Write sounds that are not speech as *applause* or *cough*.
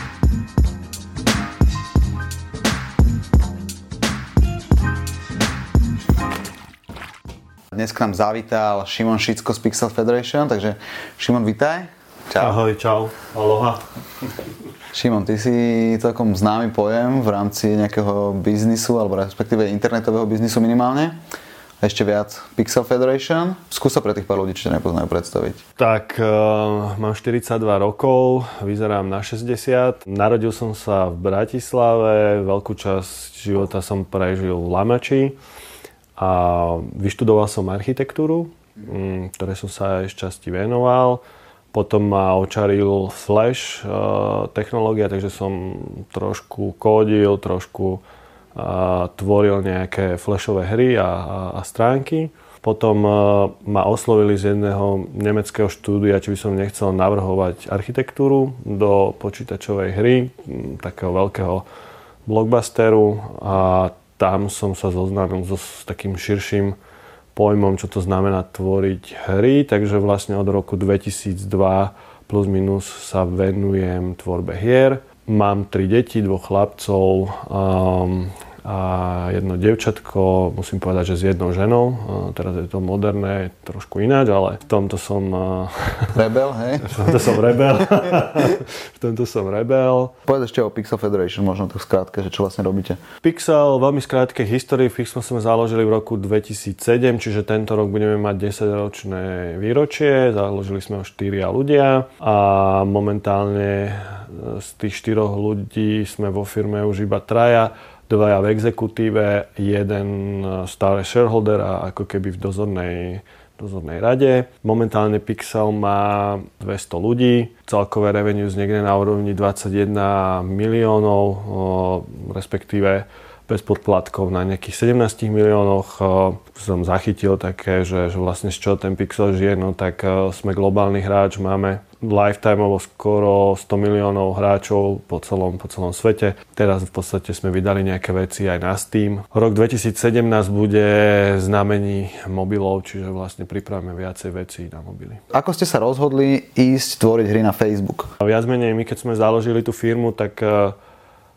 Dnes k nám zavítal Šimon Šicko z Pixel Federation, takže Šimon, vitaj. Čau. Ahoj, čau. Aloha. Šimon, ty si celkom známy pojem v rámci nejakého biznisu, alebo respektíve internetového biznisu minimálne. Ešte viac Pixel Federation. Skús sa pre tých pár ľudí, čo nepoznajú, predstaviť. Tak, uh, mám 42 rokov, vyzerám na 60. Narodil som sa v Bratislave, veľkú časť života som prežil v Lamači a vyštudoval som architektúru, mm, ktoré som sa aj z časti venoval. Potom ma očaril Flash uh, technológia, takže som trošku kódil, trošku uh, tvoril nejaké flashové hry a, a, a stránky. Potom uh, ma oslovili z jedného nemeckého štúdia, či by som nechcel navrhovať architektúru do počítačovej hry, m, takého veľkého blockbusteru a tam som sa zoznámil so, s takým širším pojmom, čo to znamená tvoriť hry, takže vlastne od roku 2002 plus minus sa venujem tvorbe hier. Mám tri deti, dvoch chlapcov, um, a jedno devčatko, musím povedať, že s jednou ženou. Teraz je to moderné, trošku ináč, ale v tomto som... *laughs* Rebel, hej? v tomto som rebel. *laughs* v tomto som rebel. Povedz ešte o Pixel Federation, možno to skrátke, že čo vlastne robíte. Pixel, veľmi skrátke histórii. Pixel sme založili v roku 2007, čiže tento rok budeme mať 10-ročné výročie. Založili sme ho 4 ľudia a momentálne z tých štyroch ľudí sme vo firme už iba traja dvaja v exekutíve, jeden stále shareholder a ako keby v dozornej, dozornej rade. Momentálne Pixel má 200 ľudí, celkové revenue niekde na úrovni 21 miliónov, respektíve bez podplatkov na nejakých 17 miliónoch. Som zachytil také, že, že vlastne z čoho ten Pixel žije, no tak sme globálny hráč, máme lifetimeovo skoro 100 miliónov hráčov po celom, po celom svete. Teraz v podstate sme vydali nejaké veci aj na Steam. Rok 2017 bude znamení mobilov, čiže vlastne pripravíme viacej vecí na mobily. Ako ste sa rozhodli ísť tvoriť hry na Facebook? Viac menej my, keď sme založili tú firmu, tak eh,